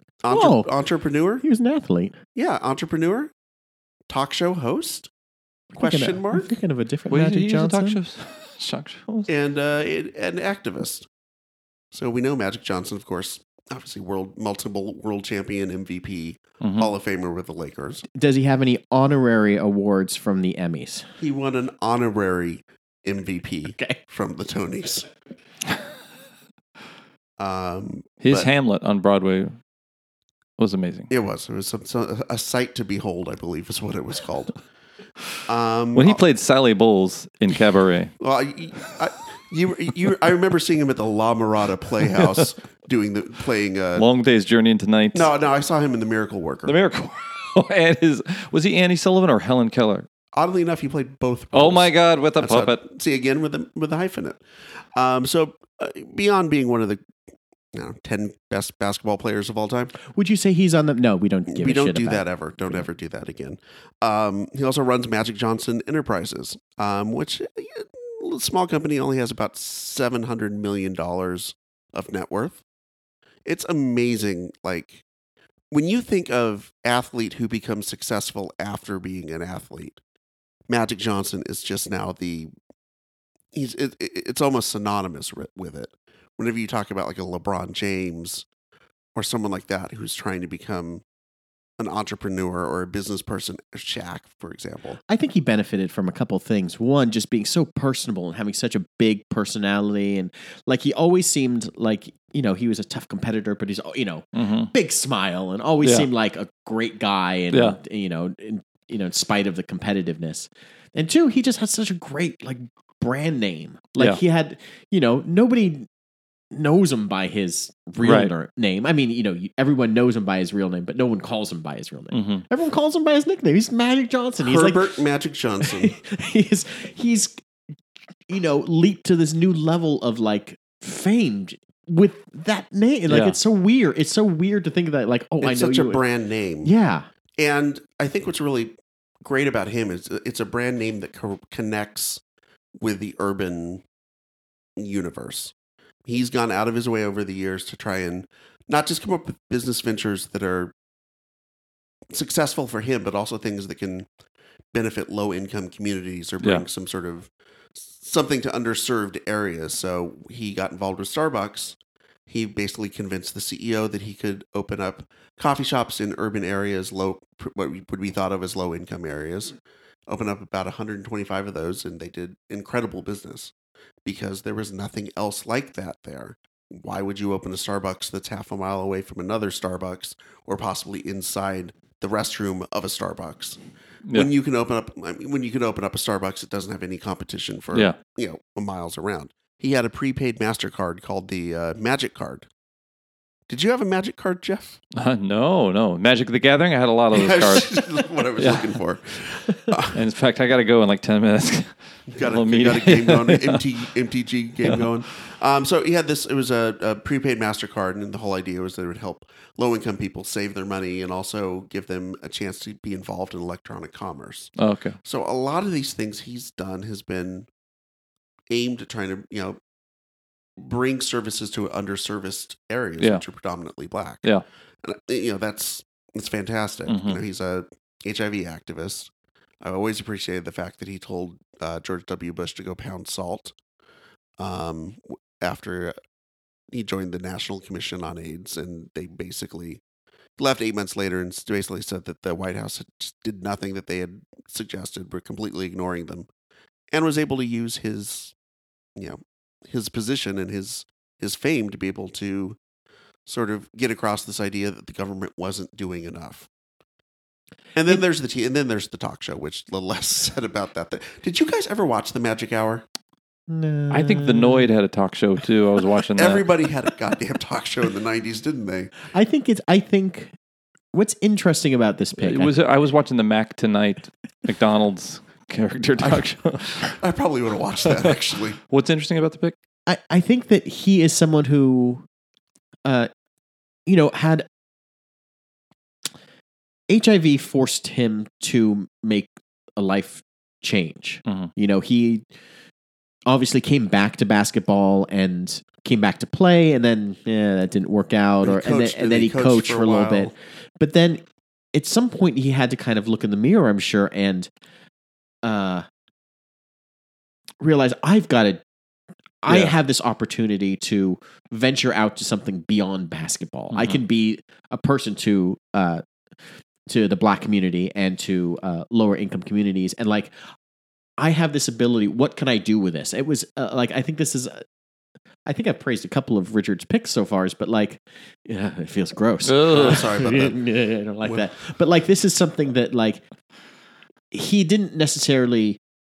Whoa. entre- entrepreneur. He was an athlete. Yeah, entrepreneur, talk show host, Thinking question of- mark, Thinking of a different Wait, did Magic he used to Johnson. talk shows? Talk shows? and uh, it- an activist. So we know Magic Johnson, of course, obviously world multiple world champion, MVP, Mhm. Hall of Famer with the Lakers. Does he have any honorary awards from the Emmys? He won an honorary MVP Okay. from the Tonys. um, His but- Hamlet on Broadway was amazing. it was it was some, some, a sight to behold, I believe, is what it was called. Um, When he played Sally Bowles in Cabaret, Well, I, I, you, you, I remember seeing him at the La Mirada Playhouse doing the playing. Uh, Long Day's Journey into Night, no, no, I saw him in The Miracle Worker. The Miracle, and his was he Annie Sullivan or Helen Keller? Oddly enough, he played both. Oh roles. my God, with a That's puppet! how- see again with the with the hyphenate. Um, so uh, beyond being one of the you know, ten best basketball players of all time, Would you say he's on the? No, we don't give we a don't shit do about that ever. Don't ever do that again. Um, he also runs Magic Johnson Enterprises, um, which uh, small company only has about seven hundred million dollars of net worth. It's amazing. Like when you think of athlete who becomes successful after being an athlete, Magic Johnson is just now the he's it, it- it's almost synonymous ri- with it. Whenever you talk about like a LeBron James or someone like that who's trying to become an entrepreneur or a business person, Shaq, for example. I think he benefited from a couple things. One, just being so personable and having such a big personality, and like he always seemed like you know he was a tough competitor, but he's you know Mhm. big smile and always Yeah. seemed like a great guy, and Yeah. you know in, you know in spite of the competitiveness. And two, he just had such a great like brand name. Like Yeah. he had you know nobody knows him by his real Right. ner- name. I mean you know you- everyone knows him by his real name, but no one calls him by his real name. Mhm. Everyone calls him by his nickname. He's Magic Johnson. He's like Herbert Magic Johnson. he's he's you know leaped to this new level of like fame j- with that name. Like Yeah. it's so weird. It's so weird to think of that. Like oh, I know it's such a you. brand name. yeah, And I think what's really great about him is uh, it's a brand name that co- connects with the urban universe. He's gone out of his way over the years to try and not just come up with business ventures that are successful for him, but also things that can benefit low income communities or bring Yeah. some sort of something to underserved areas. So he got involved with Starbucks. He basically convinced the CEO that he could open up coffee shops in urban areas, low what would be thought of as low income areas. Open up about 125 of those, and they did incredible business because there was nothing else like that there. Why would you open a Starbucks that's half a mile away from another Starbucks, or possibly inside the restroom of a Starbucks? Yeah. When you can open up, I mean, when you can open up a Starbucks, it doesn't have any competition for yeah, you know miles around. He had a prepaid Mastercard called the uh, Magic Card. Did you have a Magic Card, Jeff? Uh, no, no, Magic the Gathering. I had a lot of those cards, what I was Yeah. looking for. and in fact, I got to go in like ten minutes. Got Little a, meeting. got a game going, MT, MTG game going. Um, so he had this. It was a, a prepaid Mastercard, and the whole idea was that it would help low income people save their money and also give them a chance to be involved in electronic commerce. Oh, okay, So a lot of these things he's done has been aimed at trying to, you know, bring services to underserviced areas, Yeah. which are predominantly black. Yeah. And, uh, you know, that's, it's fantastic. You Mhm. know, he's a HIV activist. I always appreciated the fact that he told uh, George W. Bush to go pound salt um, w- after he joined the National Commission on AIDS, and they basically left eight months later and s- basically said that the White House had just did nothing that they had suggested, were completely ignoring them, and was able to use his, you know, his position and his his fame to be able to sort of get across this idea that the government wasn't doing enough. And then there's the t- and then there's the talk show, which the less said about that. the- Did you guys ever watch the Magic Hour? no. I think the Noid had a talk show too. I was watching that. Everybody had a goddamn talk show in the '90s, didn't they? I think it's. I think what's interesting about this pick. It I- was I was watching the Mac Tonight McDonald's character talk show. I probably would have watched that actually. What's interesting about the pick? I, I think that he is someone who, uh, you know, had HIV forced him to make a life change. Mhm. You know, he obviously came back to basketball and came back to play, and then yeah, that didn't work out, He or and then, coached- and then he coached, for, a little while. bit. But then at some point he had to kind of look in the mirror, I'm sure, and uh realize I've got to I Yeah. have this opportunity to venture out to something beyond basketball. I Mm-hmm. Mhm. can be a person to uh to the black community and to uh lower income communities and like I have this ability. What can I do with this? It was uh, like I think this is uh, I think I've praised a couple of Richard's picks so far, but like yeah, it feels gross. Oh, Ugh. sorry about that. Yeah, I don't like Well- that. But like this is something that like he didn't necessarily